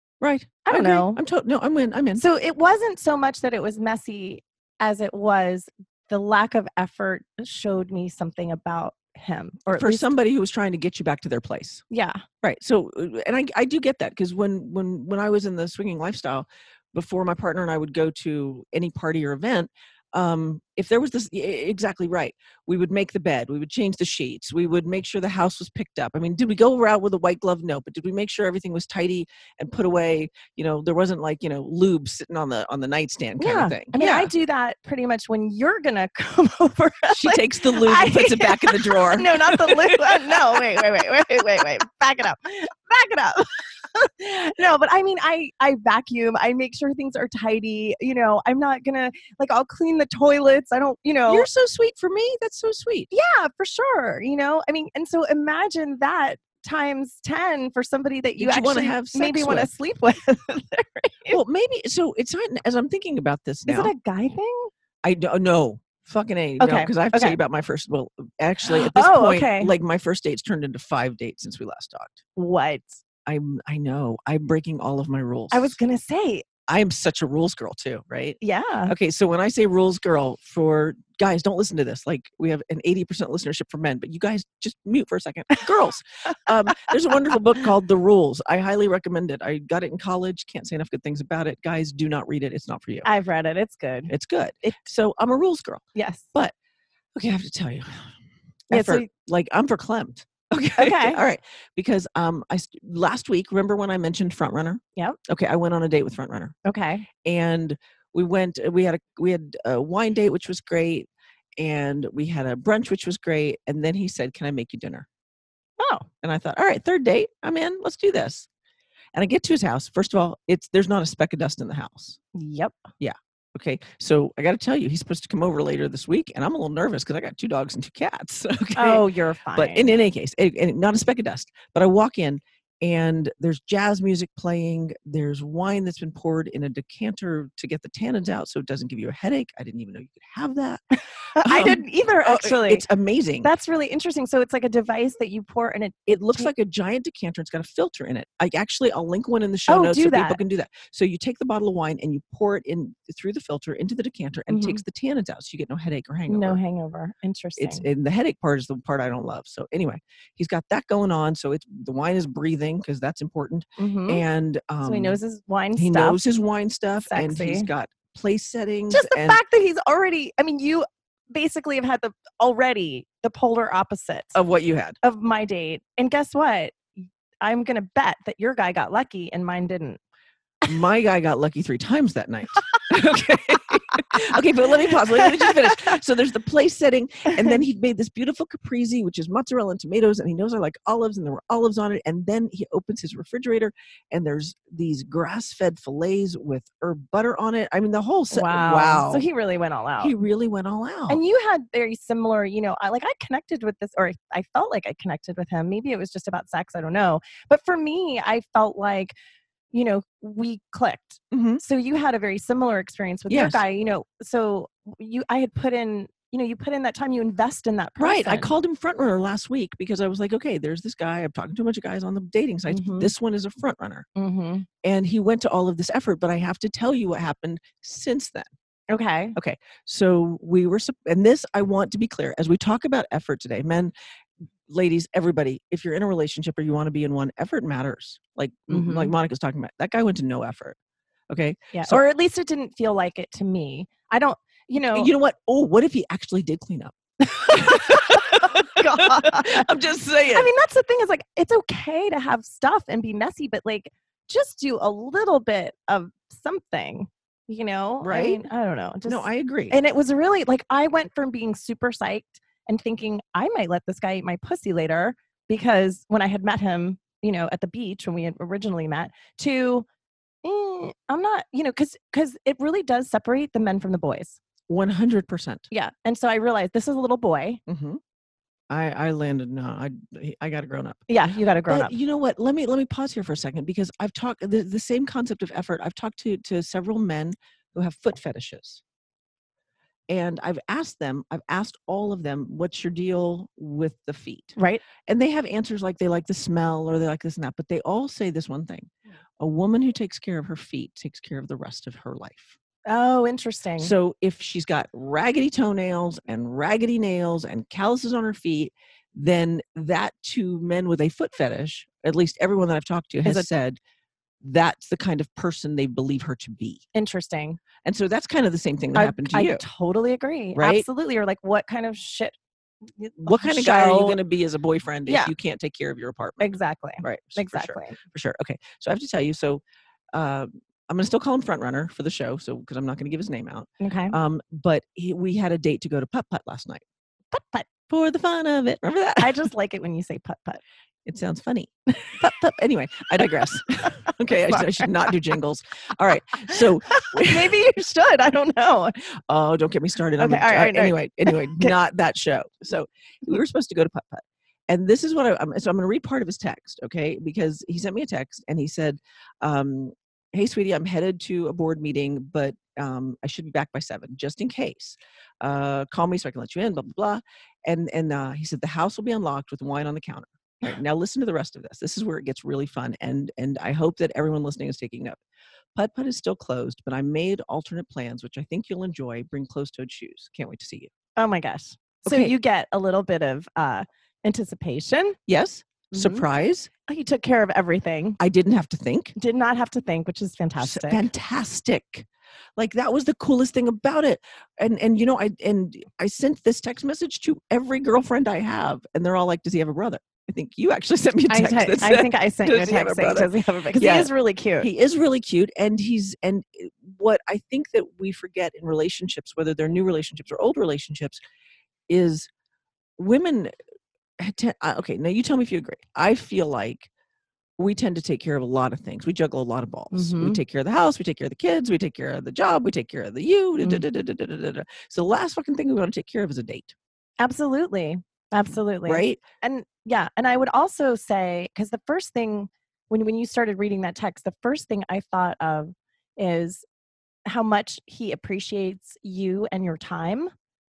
Right. i don't Okay. know I'm to- no. I'm in. I'm in. so it wasn't so much that it was messy as it was the lack of effort showed me something about him or at for least- somebody who was trying to get you back to their place. yeah Right. So, uh, and I, I do get that because when when when I was in the swinging lifestyle, before my partner and I would go to any party or event, um, if there was this e- e- exactly right, we would make the bed, we would change the sheets, we would make sure the house was picked up. I mean, did we go around with a white glove? No, but did we make sure everything was tidy and put away? You know, there wasn't like you know lube sitting on the on the nightstand kind yeah of thing. i mean yeah. i do that pretty much when you're gonna come over she Like, takes the lube and puts it back in the drawer. no, not the loo. Uh, No, wait, wait, wait, wait, wait, wait. Back it up. Back it up. no, but I mean, I I vacuum. I make sure things are tidy. You know, I'm not gonna like I'll clean the toilets. I don't, you know. You're so sweet for me. That's so sweet. yeah, for sure. You know, I mean, and so imagine that times ten for somebody that you, That you wanna actually have sex maybe want to with. sleep with. Well, maybe so. It's not as I'm thinking about this now. Is it a guy thing? I don't know. Fucking a no, Okay, because I have to tell okay. you about my first. Well, actually, at this Oh, point, okay. like my first date's turned into five dates since we last talked. What I'm, I know, I'm breaking all of my rules. I was gonna say, I am such a rules girl too, right? yeah. Okay, so when I say rules girl for guys, don't listen to this. Like we have an 80% listenership for men, but you guys just mute for a second. Girls, um, there's a wonderful book called The Rules. I highly recommend it. I got it in college. Can't say enough good things about it. Guys, do not read it. It's not for you. I've read it. It's good. It's good. It- so I'm a rules girl. Yes. Okay, I have to tell you. Yeah, so Effort. y- like I'm verklempt. Okay. Okay. All right. Because um, I st- last week remember when I mentioned Frontrunner? Yep. Okay, I went on a date with Frontrunner, Okay. and we went. We had a we had a wine date, which was great, and we had a brunch, which was great. And then he said, "Can I make you dinner?" Oh. And I thought, "All right, third date, I'm in. Let's do this." And I get to his house. First of all, it's there's not a speck of dust in the house. Yep. Okay, so I got to tell you, he's supposed to come over later this week, and I'm a little nervous because I got two dogs and two cats. Okay. Oh, you're fine. But in any case, it, and not a speck of dust. But I walk in and there's jazz music playing. There's wine that's been poured in a decanter to get the tannins out so it doesn't give you a headache. I didn't even know you could have that. Uh, I Um, didn't either, oh, actually. It's amazing. That's really interesting. So it's like a device that you pour and it. it looks ta- like a giant decanter. It's got a filter in it. I actually, I'll link one in the show Oh, notes do so people that. can do that. So you take the bottle of wine and you pour it in through the filter into the decanter and Mhm. it takes the tannins out, so you get no headache or hangover. No hangover. Interesting. It's and the headache part is the part I don't love. So anyway, he's got that going on. So it's the wine is breathing because that's important. Mhm. And um, so he knows his wine he stuff. knows his wine stuff, and he's Sexy. got place settings. Just the and fact that he's already. I mean, you basically have had the already the polar opposite of what you had. of my date. And guess what? I'm gonna bet that your guy got lucky and mine didn't. My guy got lucky three times that night. okay. okay, but let me pause. Let me just finish. So there's the place setting, and then he made this beautiful caprese, which is mozzarella and tomatoes, and he knows I like olives, and there were olives on it. And then he opens his refrigerator, and there's these grass-fed fillets with herb butter on it. I mean, the whole set. wow. wow. So he really went all out. He really went all out. and you had very similar, you know, I like I connected with this, or I, I felt like I connected with him. Maybe it was just about sex, I don't know. But for me, I felt like, you know, we clicked. Mhm. So you had a very similar experience with your Yes. guy, you know. So you, I had put in, you know, you put in that time, you invest in that person. Right. I called him front runner last week because I was like, okay, there's this guy. I'm talking to a bunch of guys on the dating sites. Mhm. This one is a front runner. Mm-hmm. And he went to all of this effort, but I have to tell you what happened since then. Okay. So we were, sup- and this I want to be clear as we talk about effort today, men, ladies, everybody, if you're in a relationship or you want to be in one, effort matters. Like, m- Mm-hmm. like Monica's talking about, that guy went to no effort. Okay. Yeah. So- or at least it didn't feel like it to me. I don't, you know. You know what? Oh, what if he actually did clean up? I'm just saying. I mean, that's the thing is like, it's okay to have stuff and be messy, but like, just do a little bit of something, you know? I Right? mean, I, don't know. Just, no, I agree. and it was really like, I went from being super psyched and thinking I might let this guy eat my pussy later because when I had met him, you know, at the beach when we had originally met, to "Eh, I'm not, you know, because because it really does separate the men from the boys. 100%. Yeah, and so I realized this is a little boy. Mm-hmm. I, I landed no I he- I got a grown up. Yeah, you got a grown but up. you know what? Let me let me pause here for a second because I've talked the, the same concept of effort. I've talked to to several men who have foot fetishes, and I've asked them. I've asked all of them, "What's your deal with the feet?" Right? And they have answers like they like the smell or they like this and that. But they all say this one thing: Mm. a woman who takes care of her feet takes care of the rest of her life. Oh, interesting. So if she's got raggedy toenails and raggedy nails and calluses on her feet, then that to men with a foot fetish, at least everyone that I've talked to has a- said that's the kind of person they believe her to be. interesting. And so that's kind of the same thing that happened to I you. totally agree. right? Absolutely. Or like, what kind of shit? what kind of guy are you shall- going to be as a boyfriend Yeah. if you can't take care of your apartment? Exactly. Right. s- for sure, Exactly. For sure. Okay. So I have to tell you. So uh, I'm going to still call him front runner for the show. So because I'm not going to give his name out. Okay. Um, but he, we had a date to go to putt putt last night Putt putt. for the fun of it. Remember that? I just like it when you say putt putt. It sounds funny. But, but anyway, I digress. okay, I, should- I should not do jingles. All right. So, Maybe you should. I don't know. oh, don't get me started. Okay, all right, uh, all right, all right. anyway, anyway, not that show. So, we were supposed to go to Putt Putt. And this is what I, I'm, so I'm going to read part of his text, okay? Because he sent me a text and he said, um, Hey, sweetie, I'm headed to a board meeting, but um, I should be back by seven, just in case. Uh, call me so I can let you in, blah, blah, blah. And, and uh, he said, The house will be unlocked with wine on the counter. All right, now listen to the rest of this. This is where it gets really fun, and and I hope that everyone listening is taking note. Putt Putt is still closed, but I made alternate plans, which I think you'll enjoy. Bring closed-toed shoes. Can't wait to see you. Oh my gosh. So Okay. you get a little bit of uh, anticipation. Yes, Mhm. surprise! Oh, You took care of everything. I didn't have to think. Did not have to think, which is S- fantastic. Fantastic. Like that was the coolest thing about it. And and you know, I and I sent this text message to every girlfriend I have, and they're all like, "Does he have a brother?" I think you actually sent me a I, text. te- that I said- think I sent you a does he have a text saying, brother? does he have a Because Yeah. he is really cute. he is really cute and he's and eh, what i think that we forget in relationships whether they're new relationships or old relationships is women ha- te- uh, okay now you tell me if you agree i feel like we tend to take care of a lot of things we juggle a lot of balls we Mhm. take care of the house we take care of the kids we take care of the job we take care of the you da- Mm. da- da- da- da- da- da- da. so the last fucking thing we want to take care of is a date Absolutely. Absolutely. right and yeah and i would also say because the first thing when when you started reading that text, the first thing I thought of is how much he appreciates you and your time.